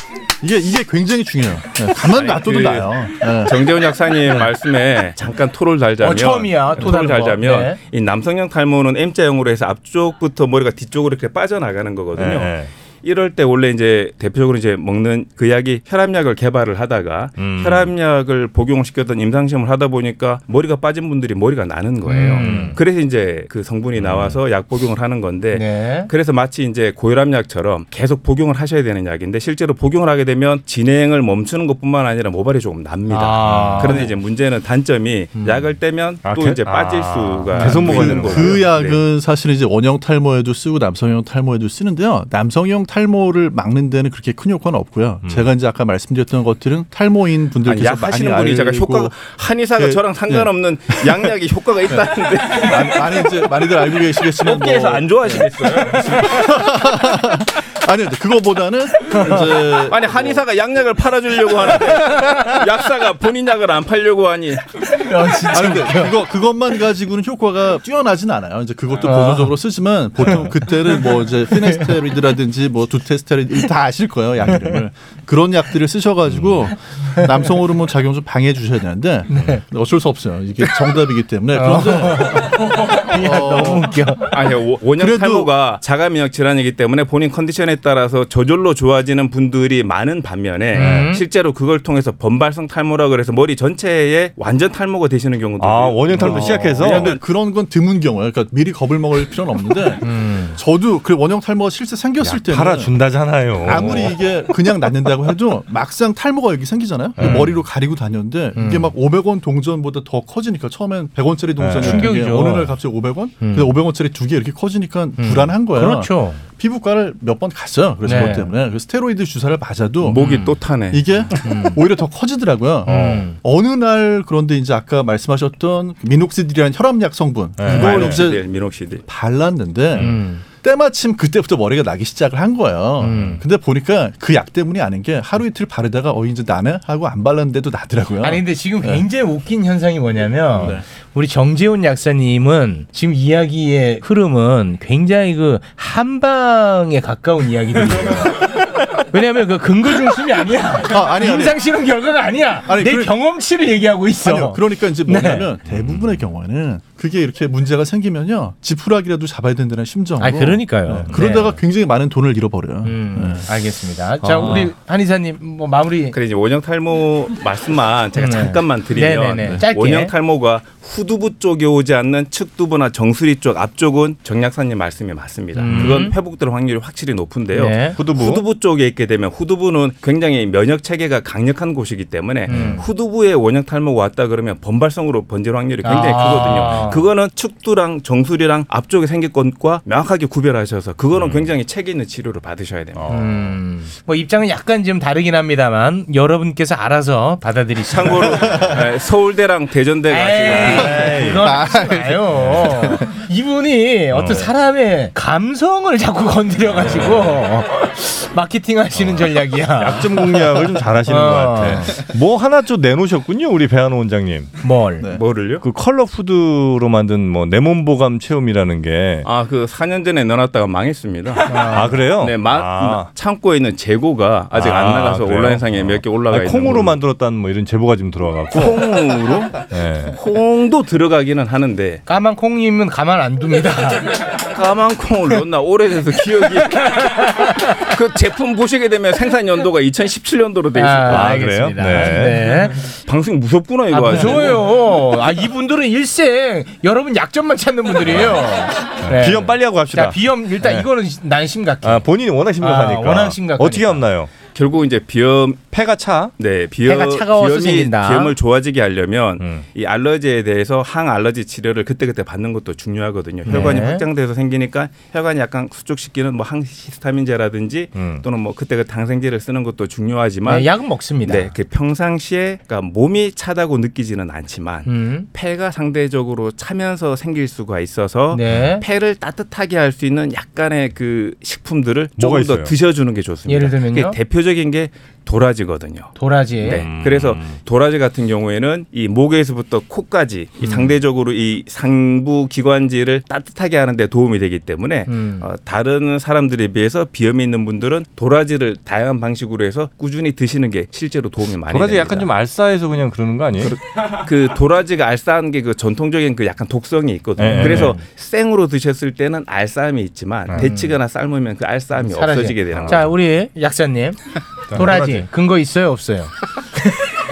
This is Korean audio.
이게 이게 굉장히 중요해요. 예, 가만 놔둬도 그- 나요. 네. 정재훈 약사님 말씀에 잠깐 토를 달자면 네. 어, 처음이야, 토 토를 달는 거. 달자면 네. 이 남성형 탈모는 M자형으로 해서 앞쪽부터 머리가 뒤쪽으로 이렇게 빠져나가는 네, 거거든요. 예, 예. 이럴 때 원래 이제 대표적으로 이제 먹는 그 약이 혈압약을 개발을 하다가 음. 혈압약을 복용을 시켰던 임상시험을 하다 보니까 머리가 빠진 분들이 머리가 나는 거예요. 음. 그래서 이제 그 성분이 나와서 약 복용을 하는 건데 음. 네. 그래서 마치 이제 고혈압약처럼 계속 복용을 하셔야 되는 약인데 실제로 복용을 하게 되면 진행을 멈추는 것뿐만 아니라 모발이 조금 납니다. 아. 그런데 이제 문제는 단점이 약을 떼면 아, 또 개- 이제 빠질 아. 수가 계속 먹어야 있는 되는 거예요. 거고요. 그 네. 약은 사실 이제 원형 탈모에도 쓰고 남성형 탈모에도 쓰는데요. 남성형 탈모를 막는 데는 그렇게 큰 효과는 없고요. 제가 이제 아까 말씀드렸던 것들은 탈모인 음. 아니, 분들께서 약 많이 하시는 분이 알고 제가 효과가 한의사가 그- 저랑 상관없는 양약이 효과가 있다는데 많이, 많이 이제 많이들 알고 계시겠지만 뭐 어깨에서 안 좋아하시겠어요? 아니요 그거보다는 이제 아니 한의사가 양약을 팔아주려고 하는데 약사가 본인 약을 안 팔려고 하니 아니 근데 그거 그것만 가지고는 효과가 뛰어나진 않아요. 이제 그것도 보조적으로 쓰지만 보통 그때는 뭐 이제 피네스테로이드라든지 뭐 두테스테로이드 다 아실 거예요 약 이름을 그런 약들을 쓰셔가지고 남성 호르몬 작용 좀 방해해 주셔야 되는데 어쩔 수 없어요. 이게 정답이기 때문에 그런데 어. 야, 너무 웃겨. 아니 요 원형 그래도- 탈모가 자가면역 질환이기 때문에 본인 컨디션에 따라서 저절로 좋아지는 분들이 많은 반면에 실제로 그걸 통해서 번발성 탈모라 그래서 머리 전체에 완전 탈모가 되시는 경우도 아, 있고요. 뭐 원형 탈모 시작해서 왜냐하면 그런 건 드문 경우예요. 그러니까 미리 겁을 먹을 필요는 없는데 저도 그 원형 탈모가 실제 생겼을 때는 어. 팔아준다잖아요. 아무리 이게 그냥 낫는다고 해도 막상 탈모가 여기 생기잖아요. 음. 머리로 가리고 다녔는데 이게 막 500원 동전보다 더 커지니까 처음엔 100원짜리 동전이 두 네. 개, 충격이죠. 음. 어느 날 갑자기 500원, 근데 500원짜리 두 개 이렇게 커지니까 불안한 거야. 그렇죠. 피부과를 몇 번 갔어요. 그래서 네. 뭐. 그것 때문에 그래서 스테로이드 주사를 맞아도 목이 또 타네. 이게 음. 오히려 더 커지더라고요. 어느 날 그런데 이제 아까 말씀하셨던 미녹시딜이라는 혈압약 성분 네. 네. 그걸 이제 미녹시딜, 미녹시딜. 발랐는데 음. 때마침 그때부터 머리가 나기 시작을 한 거예요. 음. 근데 보니까 그 약 때문이 아닌 게 하루 이틀 바르다가 어 이제 나네 하고 안 발랐는데도 나더라고요. 아니 근데 지금 네. 굉장히 웃긴 현상이 뭐냐면 우리 정재훈 약사님은 지금 이야기의 흐름은 굉장히 그 한방에 가까운 이야기들이에요. 왜냐하면 그 근거 중심이 아니야. 아, 아니, 아니. 임상 실험 결과가 아니야. 아니, 내 그래- 경험치를 얘기하고 있어. 요 그러니까 이제 네. 뭐냐면 음. 대부분의 경우에는 그게 이렇게 문제가 생기면요 지푸라기라도 잡아야 된다는 심정으로. 아, 그러니까요. 네. 그러다가 네. 굉장히 많은 돈을 잃어버려요. 음, 네. 알겠습니다. 아. 자 우리 한의사님 뭐 마무리. 그래 이제 원형 탈모 말씀만 제가 네. 잠깐만 드리면 네, 네, 네. 짧게. 원형 탈모가 후두부 쪽에 오지 않는 측두부나 정수리 쪽 앞쪽은 정약사님 말씀이 맞습니다. 음. 그건 회복될 확률이 확실히 높은데요. 네. 후두부. 쪽에 있게 되면 후두부는 굉장히 면역 체계가 강력한 곳이기 때문에 음. 후두부에 원형 탈모가 왔다 그러면 번발성으로 번질 확률이 굉장히 아. 크거든요. 그거는 측두랑 정수리랑 앞쪽에 생길 것과 명확하게 구별하셔서 그거는 굉장히 체계 있는 치료를 받으셔야 됩니다. 음, 뭐 입장은 약간 좀 다르긴 합니다만 여러분께서 알아서 받아들이시고. 참고로 네, 서울대랑 대전대 아, 가시고 예. 에이, 그건 하지 마요. 이분이 어떤 사람의 감성을 자꾸 건드려가지고 네. 어. 마케팅하시는 전략이야. 약점 공략을 좀 잘하시는 어. 것 같아. 뭐 하나 좀 내놓으셨군요, 우리 배한호 원장님. 뭘? 뭐를요? 그 컬러 푸드로 만든 뭐 내몸 보감 체험이라는 게. 아 그 4년 전에 넣어놨다가 망했습니다. 아, 그래요? 네, 마, 아. 창고에 있는 재고가 아직 안 아, 나가서 그래요? 온라인상에 몇 개 올라가 아니, 있는 콩으로 걸로. 만들었다는 뭐 이런 제보가 지금 들어와갖고. 콩으로 예. 콩도 들어가기는 하는데 까만 콩님은 가만 안 둡니다. 까만 콩을 넣나 오래돼서 기억이 그 제품 보시게 되면 생산 연도가 2017년도로 돼 있을 거예요. 아, 그래요? 네. 네. 방송 무섭구나 아, 이거. 아주. 무서워요. 아, 이분들은 일생 여러분 약점만 찾는 분들이에요. 네. 비염 빨리 하고 갑시다. 네. 자, 비염 일단 이거는 난 심각해. 아, 본인이 워낙 심각하니까. 아, 워낙 심각하니까. 어떻게 합나요? 결국 이제 비염 폐가 차. 네, 비염, 폐가 차가워서 비염이 생긴다. 비염을 좋아지게 하려면 음. 이 알러지에 대해서 항알러지 치료를 그때그때 받는 것도 중요하거든요. 혈관이 네. 확장돼서 생기니까 혈관이 약간 수축시키는 뭐 항히스타민제라든지 음. 또는 뭐 그때그 당생제를 쓰는 것도 중요하지만 네, 약은 먹습니다. 네, 그 평상시에 그러니까 몸이 차다고 느끼지는 않지만 음. 폐가 상대적으로 차면서 생길 수가 있어서 네. 폐를 따뜻하게 할 수 있는 약간의 그 식품들을 뭐가 조금 더 있어요? 드셔주는 게 좋습니다. 예를 들면요? 그게 대표적인 게 도라지거든요. 도라지. 네. 그래서 도라지 같은 경우에는 이 목에서부터 코까지 이 상대적으로 이 상부 기관지를 따뜻하게 하는데 도움이 되기 때문에 음. 어, 다른 사람들에 비해서 비염이 있는 분들은 도라지를 다양한 방식으로 해서 꾸준히 드시는 게 실제로 도움이 많이 도라지 됩니다. 약간 좀 알싸해서 그냥 그러는 거 아니에요? 그 도라지가 알싸한 게 그 전통적인 그 약간 독성이 있거든요. 네, 그래서 생으로 드셨을 때는 알싸함이 있지만 데치거나 삶으면 그 알싸함이 사라지. 없어지게 되는 거죠. 자, 우리 약사님. 도라지 근거 있어요, 없어요?